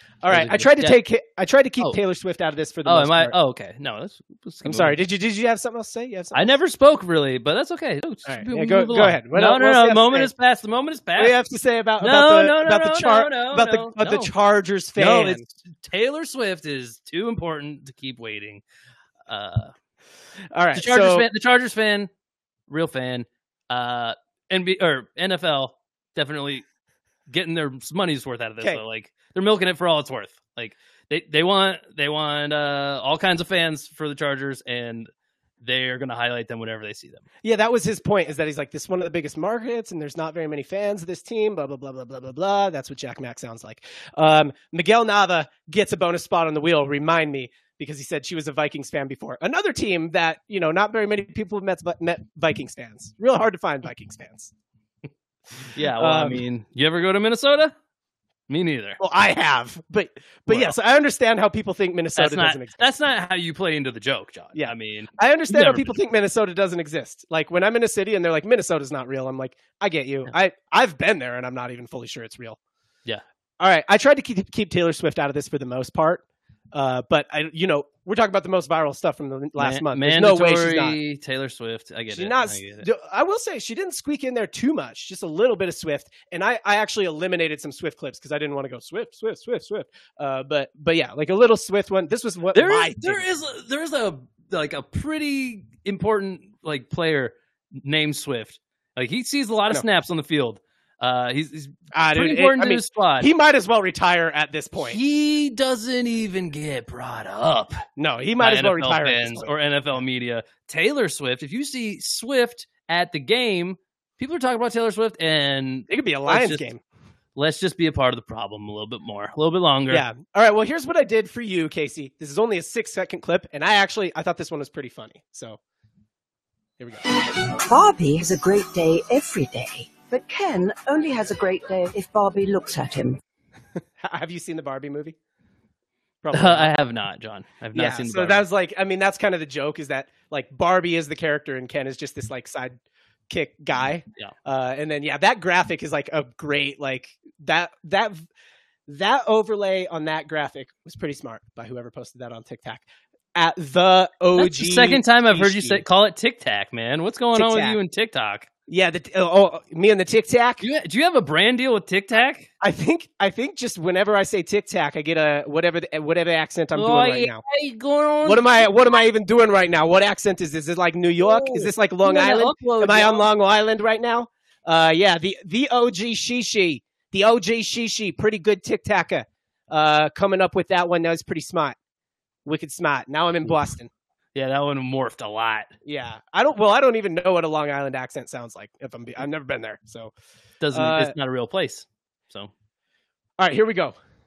All right, I tried to take I tried to keep Oh. Taylor Swift out of this for the oh, most am I? part. Oh, okay. No, let's, let's I'm sorry. Did you did you have something else to say? You have something I never spoke really, but that's okay. No, right. Yeah, go- go ahead. What no, no, no. The moment is past. The moment is past. you have to say about No, about the no, no, about no, the char- no, about the about the Chargers fan? No, it's Taylor Swift is too important to keep waiting. Uh, All right. the Chargers so, fan, the Chargers fan, real fan. Uh, NBA or NFL definitely getting their money's worth out of this. Okay. So like they're milking it for all it's worth. Like they they want they want uh, all kinds of fans for the Chargers, and they're gonna highlight them whenever they see them. yeah, that was his point. Is that he's like this is one of the biggest markets, and there's not very many fans of this team. Blah blah blah blah blah blah blah. That's what Jack Mack sounds like. Um, Miguel Nava gets a bonus spot on the wheel. Remind me because he said she was a Vikings fan before. Another team that you know not very many people have met met Vikings fans. Real hard to find Vikings fans. Yeah, well, I Um, mean, you ever go to Minnesota? Me neither. Well, I have, but but Well. yes, I understand how people think Minnesota not doesn't exist. that's not how you play into the joke, John. Yeah. I mean, I understand how people think Minnesota doesn't exist. Like when I'm in a city and they're like Minnesota's not real, I'm like, I get you. I I've been there and I'm not even fully sure it's real. Yeah. All right. I tried to keep keep Taylor Swift out of this for the most part. Uh, but I, you know, we're talking about the most viral stuff from the last ma- month. There's no way she's not. Taylor Swift. I get She's it. not. I get it. I will say she didn't squeak in there too much. Just a little bit of Swift, and I, I actually eliminated some Swift clips because I didn't want to go Swift, Swift, Swift, Swift. Uh, but but yeah, like a little Swift one. This was what There is there is a, there's a like a pretty important like player named Swift. Like he sees a lot of snaps on the field. Uh, he's, he's Ah, pretty dude, it- important I to mean, his squad. he might as well retire at this point. He doesn't even get brought up. no, he might by as well retire at fans or NFL media. Taylor Swift. If you see Swift at the game, people are talking about Taylor Swift, and it could be a Let's Lions just- game. let's just be a part of the problem a little bit more, a little bit longer. Yeah. All right. Well, here's what I did for you, Casey. This is only a six second clip, and I actually I thought this one was pretty funny. So here we go. Bobby has a great day every day, but Ken only has a great day if Barbie looks at him. Have you seen the Barbie movie? Probably. not. I have not, John. I've not yeah, seen. the so Barbie. that's like, I mean, that's kind of the joke is that like Barbie is the character and Ken is just this like side kick guy. Yeah. Uh, and then yeah, that graphic is like a great like that that that overlay on that graphic was pretty smart by whoever posted that on TikTok. At the OG. That's the second time I've heard you say call it Tic Tac, man. What's going on with you and TikTok? Yeah, the oh, oh me and the Tic Tac. Do you, do you have a brand deal with Tic Tac? I think I think just whenever I say Tic Tac, I get a whatever the, whatever accent I'm Oh, doing right yeah, now. going on? What am I what am I even doing right now? What accent is this? Is it like New York? Is this like Long Island? upload, Am I on. Long Island right now? Uh, yeah, the the OG Shishi, the OG Shishi, pretty good tic tacker. Uh, coming up with that one. That was pretty smart, wicked smart. Now I'm in Boston. Yeah, that one morphed a lot. Yeah, I don't. Well, I don't even know what a Long Island accent sounds like. If I'm, be, I've never been there. So, Doesn't Uh, it's not a real place. So all right, here we go.